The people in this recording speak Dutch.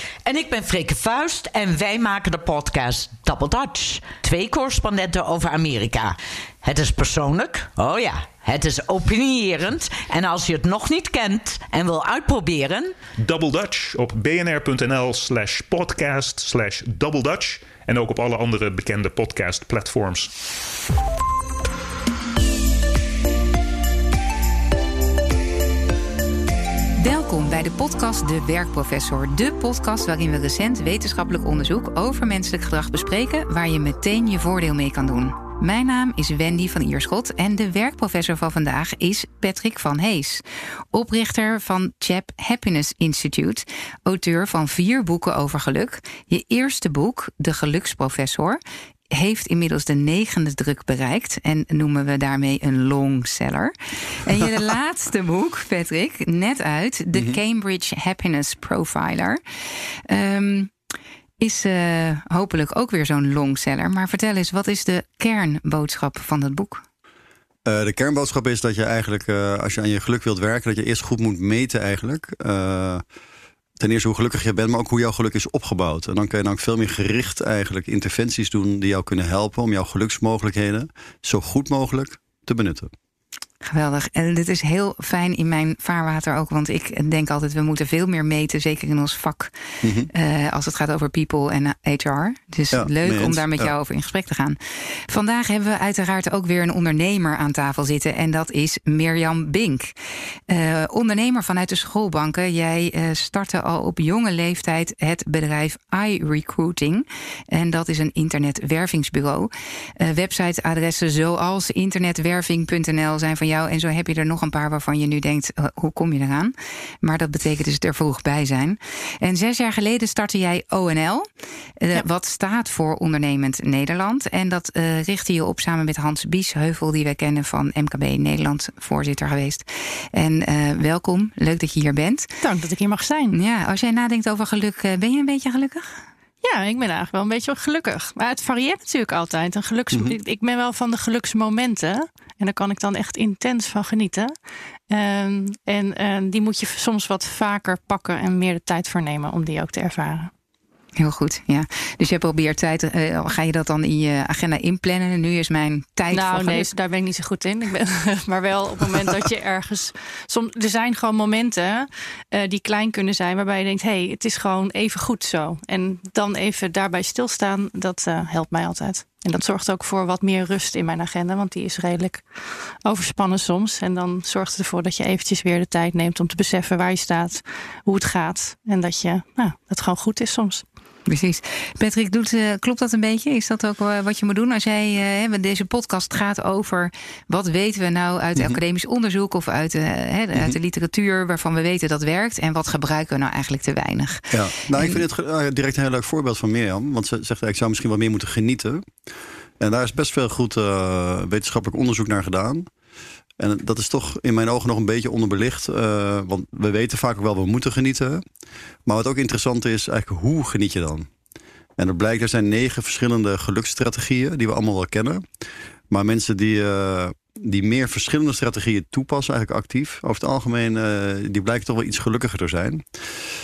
En ik ben Freke Vuist en wij maken de podcast Double Dutch. Twee correspondenten over Amerika. Het is persoonlijk, oh ja, het is opinierend. En als je het nog niet kent en wil uitproberen... Double Dutch op bnr.nl slash podcast slash Double Dutch. En ook op alle andere bekende podcast platforms. Welkom bij de podcast De Werkprofessor. De podcast waarin we recent wetenschappelijk onderzoek over menselijk gedrag bespreken, waar je meteen je voordeel mee kan doen. Mijn naam is Wendy van Ierschot en de werkprofessor van vandaag is Patrick van Hees, oprichter van Chap Happiness Institute, auteur van vier boeken over geluk. Je eerste boek, De Geluksprofessor, heeft inmiddels de negende druk bereikt en noemen we daarmee een longseller. En je laatste boek, Patrick, net uit, de Cambridge Happiness Profiler. Um, is uh, hopelijk ook weer zo'n longseller. Maar vertel eens, wat is de kernboodschap van dat boek? Uh, de kernboodschap is dat je eigenlijk, uh, als je aan je geluk wilt werken, dat je eerst goed moet meten eigenlijk. Ten eerste hoe gelukkig je bent, maar ook hoe jouw geluk is opgebouwd. En dan kun je dan veel meer gericht eigenlijk interventies doen die jou kunnen helpen om jouw geluksmogelijkheden zo goed mogelijk te benutten. Geweldig. En dit is heel fijn in mijn vaarwater ook. Want ik denk altijd, we moeten veel meer meten. Zeker in ons vak. Mm -hmm. uh, als het gaat over people en HR. Dus ja, leuk om daar met ja. jou over in gesprek te gaan. Vandaag hebben we uiteraard ook weer een ondernemer aan tafel zitten. En dat is Mirjam Bink. Uh, ondernemer vanuit de schoolbanken. Jij uh, startte al op jonge leeftijd het bedrijf iRecruiting. En dat is een internetwervingsbureau. websiteadressen zoals internetwerving.nl zijn van jou. En zo heb je er nog een paar waarvan je nu denkt: hoe kom je eraan? Maar dat betekent dus er vroeg bij zijn. En zes jaar geleden startte jij ONL, ja. wat staat voor Ondernemend Nederland. En dat uh, richtte je op samen met Hans Biesheuvel, die wij kennen van MKB Nederland, voorzitter geweest. En uh, welkom, leuk dat je hier bent. Dank dat ik hier mag zijn. Ja, als jij nadenkt over geluk, ben je een beetje gelukkig? Ja, ik ben eigenlijk wel een beetje gelukkig. Maar het varieert natuurlijk altijd. Een geluks... Mm -hmm. Ik ben wel van de geluksmomenten. En daar kan ik dan echt intens van genieten. Um, en, en die moet je soms wat vaker pakken en meer de tijd voor nemen om die ook te ervaren. Heel goed, ja. Dus je probeert tijd. Uh, ga je dat dan in je agenda inplannen? Nu is mijn tijd. Nou, voor nee, daar ben ik niet zo goed in. Ik ben, maar wel op het moment dat je ergens. Soms, er zijn gewoon momenten uh, die klein kunnen zijn, waarbij je denkt: hé, hey, het is gewoon even goed zo. En dan even daarbij stilstaan, dat uh, helpt mij altijd. En dat zorgt ook voor wat meer rust in mijn agenda, want die is redelijk overspannen soms. En dan zorgt het ervoor dat je eventjes weer de tijd neemt om te beseffen waar je staat, hoe het gaat. En dat je, nou, dat het gewoon goed is soms. Precies. Patrick, doet, uh, klopt dat een beetje? Is dat ook uh, wat je moet doen als jij. Uh, deze podcast gaat over. wat weten we nou uit mm -hmm. academisch onderzoek of uit, uit mm -hmm. de literatuur. waarvan we weten dat werkt. en wat gebruiken we nou eigenlijk te weinig? Ja, nou, en, ik vind het direct een heel leuk voorbeeld van Mirjam. Want ze zegt ik zou misschien wat meer moeten genieten. En daar is best veel goed wetenschappelijk onderzoek naar gedaan. En dat is toch in mijn ogen nog een beetje onderbelicht. Uh, want we weten vaak ook wel, we moeten genieten. Maar wat ook interessant is, eigenlijk hoe geniet je dan? En er blijkt, er zijn negen verschillende geluksstrategieën die we allemaal wel kennen. Maar mensen die, uh, die meer verschillende strategieën toepassen, eigenlijk actief, over het algemeen, uh, die blijken toch wel iets gelukkiger te zijn.